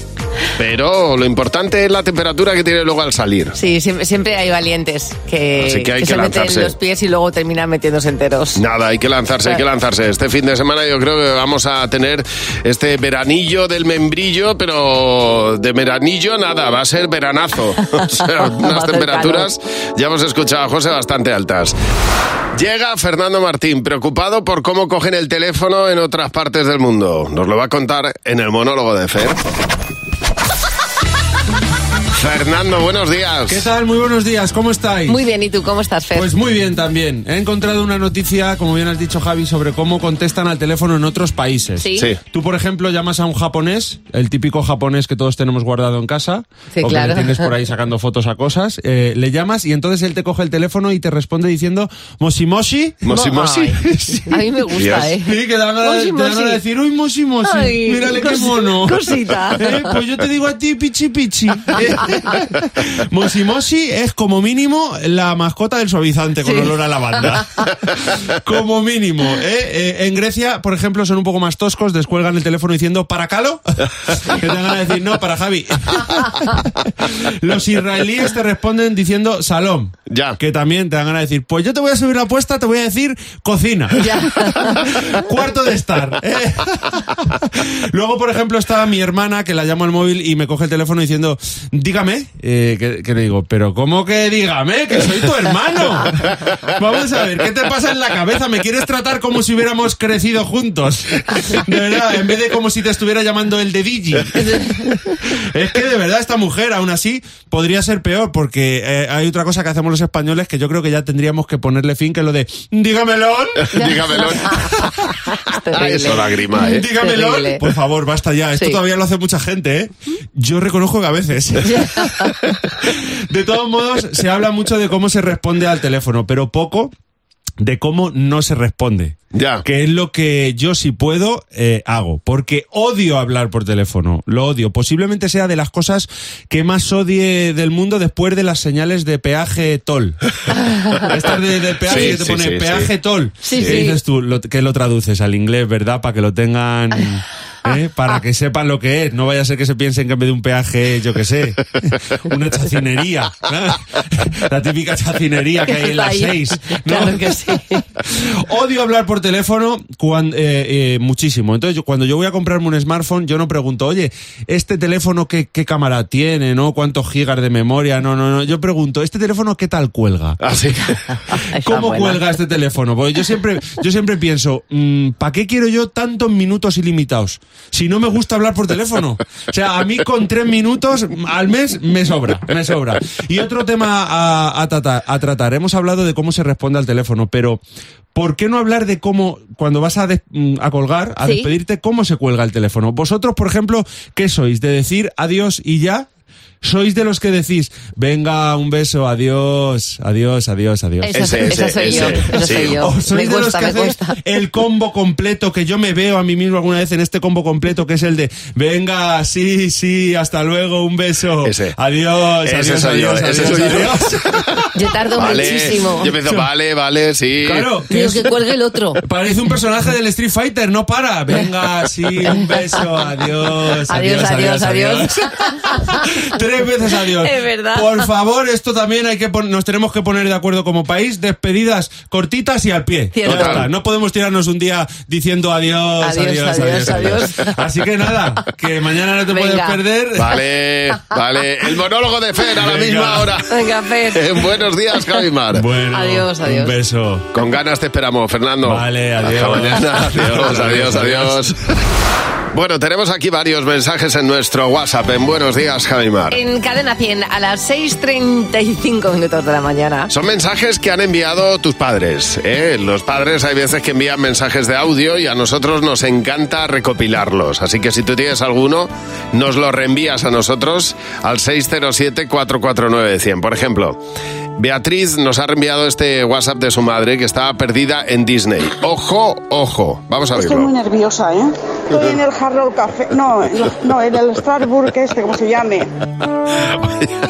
Pero lo importante es la temperatura que tiene luego al salir. Sí, siempre, siempre hay valientes que, Así que hay que se lanzarse. meten los pies y luego terminan metiéndose enteros. Nada, hay que lanzarse, hay que lanzarse. Este fin de semana yo creo que vamos a tener este veranillo del membrillo, pero de veranillo nada, va a ser veranazo. O sea, Va a unas hacer temperaturas, ya hemos escuchado a José, bastante altas. Llega Fernando Martín, preocupado por cómo cogen el teléfono en otras partes del mundo. Nos lo va a contar en el monólogo de Fer. Fernando, buenos días. ¿Qué tal? Muy buenos días, ¿cómo estáis? Muy bien, ¿y tú cómo estás, Fer? pues muy bien también. He encontrado una noticia, como bien has dicho Javi, sobre cómo contestan al teléfono en otros países. Sí. Sí. Tú, por ejemplo, llamas a un japonés, el típico japonés que todos tenemos guardado en casa, Sí, o claro. que le tienes por ahí sacando fotos a cosas, eh, le llamas y entonces él te coge el teléfono y te responde diciendo Moshimoshi. Oh, Mosimosi. Ay, A mí me gusta, Dios. ¿eh? Sí, que te dan ganas de- te dan Moshimoshi. ganas de decir, uy, Moshimoshi, Ay, mírale qué cosi- mono. cosita. Eh, pues yo te digo a ti, pichi pichi. Moshimoshi es como mínimo la mascota del suavizante con olor a lavanda. como mínimo. ¿eh? Eh, en Grecia, por ejemplo, son un poco más toscos, descuelgan el teléfono diciendo, ¿para Calo? que te dan ganas de decir, no, para Javi. Los israelíes te responden diciendo, Salom. Ya. Que también te dan ganas de decir, pues yo te voy a subir la apuesta, te voy a decir, cocina. Cuarto de estar. ¿eh? Luego, por ejemplo, está mi hermana que la llamo al móvil y me coge el teléfono diciendo, dígame, eh, que, que le digo, pero ¿cómo que dígame? Que soy tu hermano. Vamos a ver, ¿qué te pasa en la cabeza? ¿Me quieres tratar como si hubiéramos crecido juntos? De verdad, en vez de como si te estuviera llamando el de Digi. Es que de verdad esta mujer, aún así, podría ser peor porque eh, hay otra cosa que hacemos los españoles que yo creo que ya tendríamos que ponerle fin, que es lo de, dígamelo. Dígamelo. Es Ah, terrible. eso lagrima, ¿eh? Dígamelo. Pues Terrible. Por favor, basta ya. Esto Sí. todavía lo hace mucha gente, ¿eh? Yo reconozco que a veces. de todos modos, se habla mucho de cómo se responde al teléfono, pero poco de cómo no se responde. Ya. Que es lo que yo, si puedo, eh, hago. Porque odio hablar por teléfono. Lo odio. Posiblemente sea de las cosas que más odie del mundo después de las señales de peaje toll. Estas de, de peaje Sí, que te sí, pone sí, sí. peaje toll. Sí, Y sí. dices tú, lo- que lo traduces al inglés, ¿verdad? Para que lo tengan. Ah. ¿eh? Para que sepan lo que es. No vaya a ser que se piensen que en vez de un peaje, yo qué sé, una chacinería. ¿no? La típica chacinería que hay en las Ahí. seis. ¿no? Claro que sí. Odio hablar por teléfono cuan- eh, eh, muchísimo. Entonces, yo- cuando yo voy a comprarme un smartphone, yo no pregunto, oye, ¿este teléfono qué, qué cámara tiene? ¿No? ¿Cuántos gigas de memoria? No, no, no. Yo pregunto, ¿este teléfono qué tal cuelga? Así. Está ¿Cómo buena. cuelga este teléfono? Porque yo siempre, yo siempre pienso, ¿para qué quiero yo tantos minutos ilimitados? Si no me gusta hablar por teléfono. O sea, a mí con tres minutos mm, al mes me sobra, me sobra. Y otro tema a, a tratar, a tratar. Hemos hablado de cómo se responde al teléfono, pero ¿por qué no hablar de cómo, cuando vas a, des- mm, a colgar, a Sí. despedirte, cómo se cuelga el teléfono? Vosotros, por ejemplo, ¿qué sois? ¿De decir adiós y ya? ¿Sois de los que decís, venga, un beso, adiós, adiós, adiós, adiós? Esa, Ese, esa ese, soy yo. ese, Esa sí. soy yo. ¿O Me Oh, sois de los gusta, que me hacéis gusta. el combo completo que yo me veo a mí mismo alguna vez en este combo completo que es el de venga, sí, sí, hasta luego, un beso, Ese. adiós, Ese adiós, soy yo, adiós, ese adiós, soy yo. adiós. Yo tardo muchísimo. Yo empiezo, vale, vale, sí. Claro, que Digo es- que cuelgue el otro. parece un personaje del Street Fighter, no para, venga, sí, un beso, adiós, Adiós, adiós, adiós. adiós. Tres tres veces a Dios. Es verdad. Por favor, esto también hay que pon- nos tenemos que poner de acuerdo como país. Despedidas cortitas y al pie. Cierto. Ya está. No podemos tirarnos un día diciendo adiós, Adiós, adiós, adiós. adiós, adiós. Así que nada, que mañana no te Venga. puedes perder. Vale, vale. El monólogo de Fer a la Venga. misma hora. Venga, Fer. Buenos días, Javimar. Bueno, Adiós, Un adiós. beso. Con ganas te esperamos, Fernando. Vale, adiós. Hasta mañana. Adiós, adiós, Adiós, adiós. adiós. Bueno, tenemos aquí varios mensajes en nuestro WhatsApp. En buenos días, Javimar. En Cadena 100 a las 6.35 minutos de la mañana. Son mensajes que han enviado tus padres. ¿eh? Los padres hay veces que envían mensajes de audio y a nosotros nos encanta recopilarlos. Así que si tú tienes alguno, nos lo reenvías a nosotros al 607-449-100. Por ejemplo, Beatriz nos ha reenviado este WhatsApp de su madre que estaba perdida en Disney. Ojo, ojo. Vamos a Estoy muy verlo. nerviosa, ¿eh? Estoy en el Hard Rock Café. No, en la- no, en el Starbucks este, como se llame.